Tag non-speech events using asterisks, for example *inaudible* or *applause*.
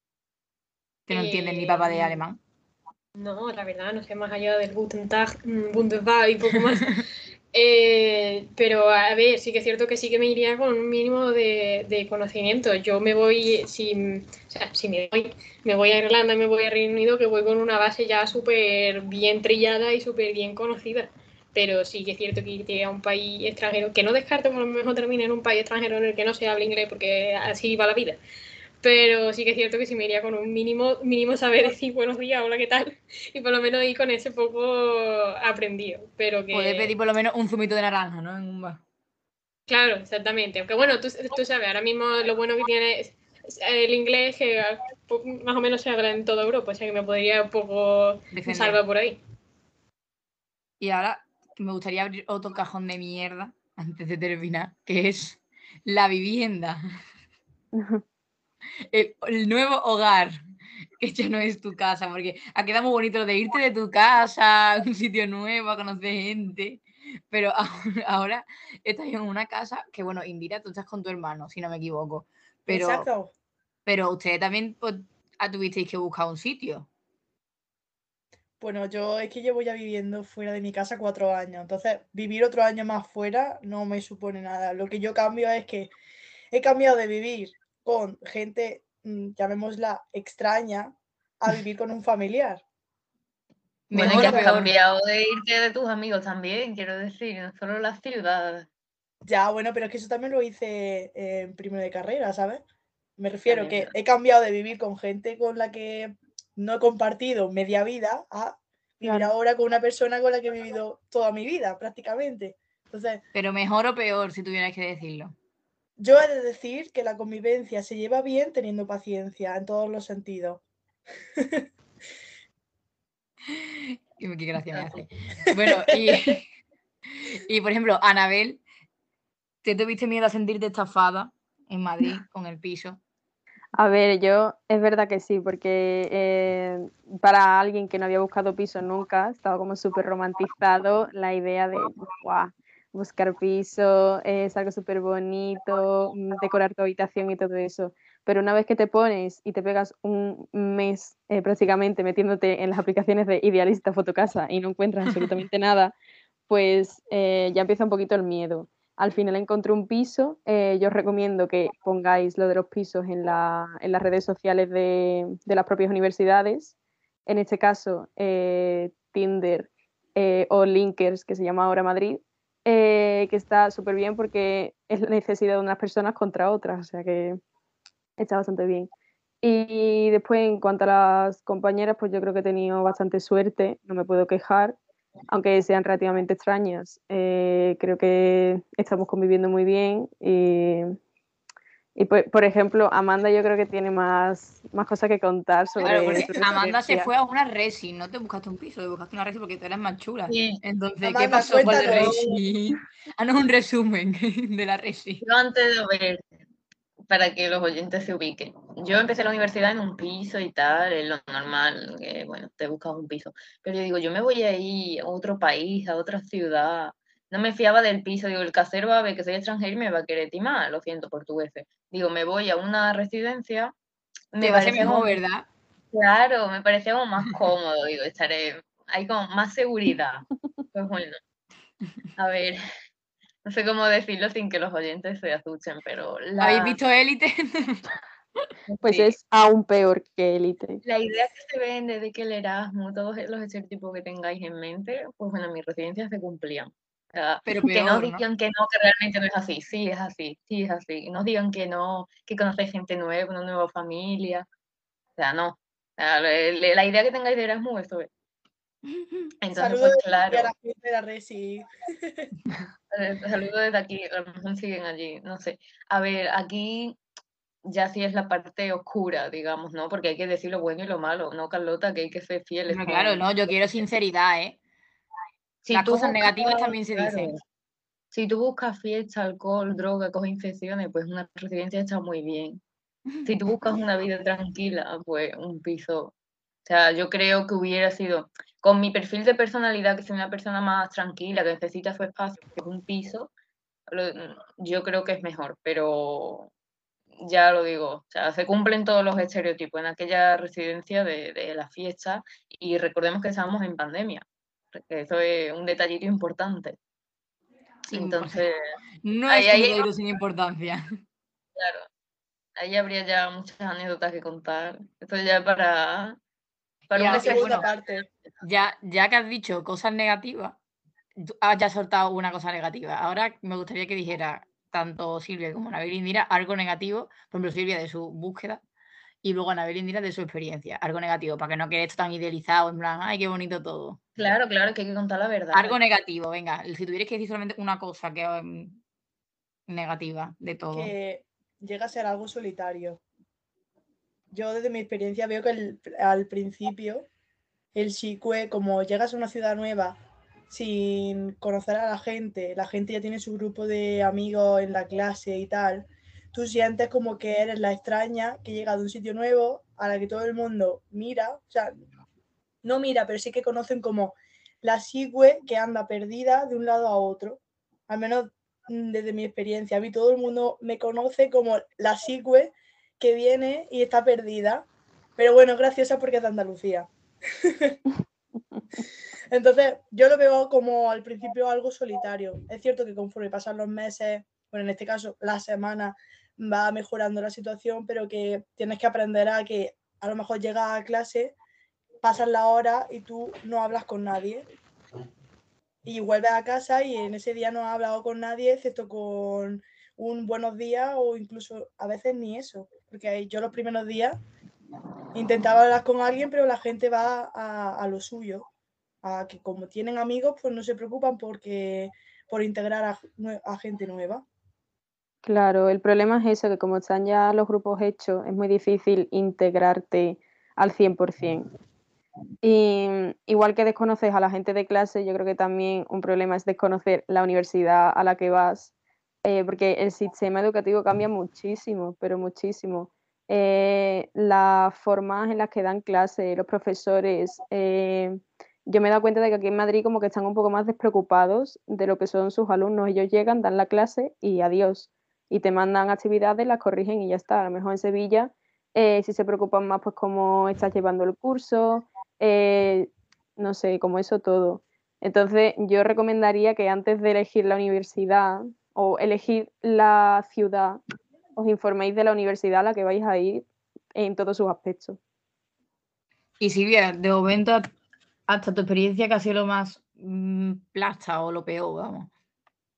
que no entiendes ni papa de Eh, alemán. No, la verdad, no sé, más allá del Guten Tag, mm, Bundestag y poco más. *laughs* Eh, pero a ver, sí que es cierto que sí que me iría con un mínimo de, de conocimiento. Yo me voy, si, o sea, si me voy, me voy a Irlanda y me voy a Reino Unido, que voy con una base ya súper bien trillada y súper bien conocida. Pero sí que es cierto que irte a un país extranjero, que no descarto que a lo mejor termine en un país extranjero en el que no se hable inglés, porque así va la vida. Pero sí que es cierto que sí me iría con un mínimo, mínimo saber decir buenos días, hola, ¿qué tal? Y por lo menos ir con ese poco aprendido. Pero que... Puedes pedir por lo menos un zumito de naranja, ¿no? En un bar. Claro, exactamente. Aunque bueno, tú, tú sabes, ahora mismo lo bueno que tiene es- el inglés que po- más o menos se habla en toda Europa, o sea que me podría un poco Defender. salvar por ahí. Y ahora me gustaría abrir otro cajón de mierda antes de terminar, que es la vivienda. *laughs* El, el nuevo hogar, que ya no es tu casa, porque ha quedado muy bonito lo de irte de tu casa a *laughs* un sitio nuevo, a conocer gente, pero *laughs* ahora, ahora estás en una casa que, bueno, Indira, tú estás con tu hermano, si no me equivoco, pero, Exacto. pero ustedes también pues, ah, tuvisteis que buscar un sitio. Bueno, yo es que llevo ya viviendo fuera de mi casa cuatro años, entonces vivir otro año más fuera no me supone nada. Lo que yo cambio es que he cambiado de vivir con gente, mm, llamémosla extraña, a vivir con un familiar. Bueno, o has cambiado de irte de tus amigos también, quiero decir, no solo la ciudad. Ya, bueno, pero es que eso también lo hice en primero de carrera, ¿sabes? Me refiero También, que he cambiado de vivir con gente con la que no he compartido media vida a vivir Claro. ahora con una persona con la que he vivido toda mi vida, prácticamente. Entonces, Pero mejor o peor, si tuvierais que decirlo. yo he de decir que la convivencia se lleva bien teniendo paciencia en todos los sentidos. *laughs* Y qué gracia me hace. Bueno, y, *laughs* y por ejemplo, Anabel, ¿te tuviste miedo a sentirte estafada en Madrid con el piso? A ver, yo es verdad que sí, porque eh, para alguien que no había buscado piso nunca, estaba como súper romantizado la idea de "Buah, buscar piso, eh, es algo súper bonito, mm, decorar tu habitación y todo eso. Pero una vez que te pones y te pegas un mes eh, prácticamente metiéndote en las aplicaciones de Idealista Fotocasa y no encuentras absolutamente *laughs* nada, pues eh, ya empieza un poquito el miedo. Al final encontré un piso. eh, yo os recomiendo que pongáis lo de los pisos en, la- en las redes sociales de, las propias universidades. En este caso, eh, Tinder eh, o Linkers, que se llama ahora Madrid, que está súper bien porque es la necesidad de unas personas contra otras, o sea que está bastante bien. Y después, en cuanto a las compañeras, pues yo creo que he tenido bastante suerte, no me puedo quejar, aunque sean relativamente extrañas. Eh, creo que estamos conviviendo muy bien y, y por, por ejemplo, Amanda yo creo que tiene más, más cosas que contar sobre Claro, porque Amanda se fue a una resi, no te buscaste un piso, te buscaste una resi porque tú eras más chula. Sí, Entonces, ¿qué pasó con la resi? *laughs* Haznos un resumen *laughs* de la resi. yo antes de ver, para que los oyentes se ubiquen, yo empecé la universidad en un piso y tal, es lo normal, que bueno, te buscas un piso. Pero yo digo, yo me voy a ir a otro país, a otra ciudad. No me fiaba del piso, digo, el casero va a ver que soy extranjero y me va a querer timar, lo siento, portugueses. Digo, me voy a una residencia. Me va a ser mejor, ¿verdad? Claro, me parecía como más cómodo, digo, estaré, hay como más seguridad. *laughs* Pues bueno, a ver, no sé cómo decirlo sin que los oyentes se asusten, pero la, ¿Habéis visto Élite? *laughs* Pues sí, es aún peor que Elite. la idea que se vende de que el Erasmus, todos los estereotipos que tengáis en mente, pues bueno, en mi residencia se cumplían. O sea, Pero que no peor, ¿no? digan que no, que realmente no es así, sí es así, sí es así. No digan que no, que conocéis gente nueva, una nueva familia. O sea, no. O sea, la idea que tengáis de Erasmus, eso es. *laughs* Entonces, Saludos pues claro. a la gente de la Resi. *laughs* Saludos desde aquí, a lo mejor siguen allí, no sé. A ver, aquí ya sí es la parte oscura, digamos, ¿no? Porque hay que decir lo bueno y lo malo, ¿no, Carlota? Que hay que ser fieles. No, claro, no, yo quiero sinceridad, ¿eh? Si Las tú cosas negativas también se claro, dicen. Si tú buscas fiesta, alcohol, droga, coges infecciones, pues una residencia está muy bien. Si tú buscas una vida tranquila, pues un piso. O sea, yo creo que hubiera sido, con mi perfil de personalidad, que soy una persona más tranquila, que necesita su espacio, que es un piso, yo creo que es mejor, pero ya lo digo, o sea, se cumplen todos los estereotipos en aquella residencia de, de la fiesta y recordemos que estábamos en pandemia, que eso es un detallito importante. Entonces, No Ahí- es un ahí- detallito sin importancia. claro, ahí habría ya muchas anécdotas que contar. Esto ya para, para Y un ahora, desayuno. Segunda bueno, parte. Ya, ya que has dicho cosas negativas, tú has ya soltado una cosa negativa. Ahora me gustaría que dijera tanto Silvia como Anabel Indira algo negativo, por ejemplo, Silvia de su búsqueda y luego Anabel Indira de su experiencia. Algo negativo, para que no quede esto tan idealizado, en plan, ay, qué bonito todo. Claro, claro, que hay que contar la verdad. Algo negativo, venga, si tuvierais que decir solamente una cosa que mm, negativa de todo. que llega a ser algo solitario. Yo desde mi experiencia veo que al principio el SICUE, como llegas a una ciudad nueva sin conocer a la gente, la gente ya tiene su grupo de amigos en la clase y tal, tú sientes como que eres la extraña que llega de un sitio nuevo a la que todo el mundo mira, o sea, no mira, pero sí que conocen como la SICUE que anda perdida de un lado a otro. Al menos mm, desde mi experiencia, a mí todo el mundo me conoce como la SICUE que viene y está perdida. Pero bueno, graciosa porque es de Andalucía. *laughs* Entonces, yo lo veo como al principio algo solitario. Es cierto que conforme pasan los meses, bueno, en este caso la semana, va mejorando la situación, pero que tienes que aprender a que a lo mejor llegas a clase, pasan la hora y tú no hablas con nadie. Y vuelves a casa y en ese día no has hablado con nadie, excepto con un buenos días o incluso a veces ni eso. Porque yo los primeros días intentaba hablar con alguien, pero la gente va a, lo suyo. A que como tienen amigos, pues no se preocupan porque, por integrar a, a gente nueva. Claro, el problema es eso, que como están ya los grupos hechos, es muy difícil integrarte al 100%. Y igual que desconoces a la gente de clase, yo creo que también un problema es desconocer la universidad a la que vas, eh, porque el sistema educativo cambia muchísimo, pero muchísimo. Eh, las formas en las que dan clase, los profesores, eh, yo me he dado cuenta de que aquí en Madrid como que están un poco más despreocupados de lo que son sus alumnos. Ellos llegan, dan la clase y adiós. Y te mandan actividades, las corrigen y ya está. A lo mejor en Sevilla si se preocupan más pues cómo estás llevando el curso, no sé, como eso todo. Entonces yo recomendaría que antes de elegir la universidad o elegir la ciudad, os informéis de la universidad a la que vais a ir en todos sus aspectos. Y Silvia, de momento, hasta tu experiencia, que ha sido lo más mm, plasta o lo peor, vamos.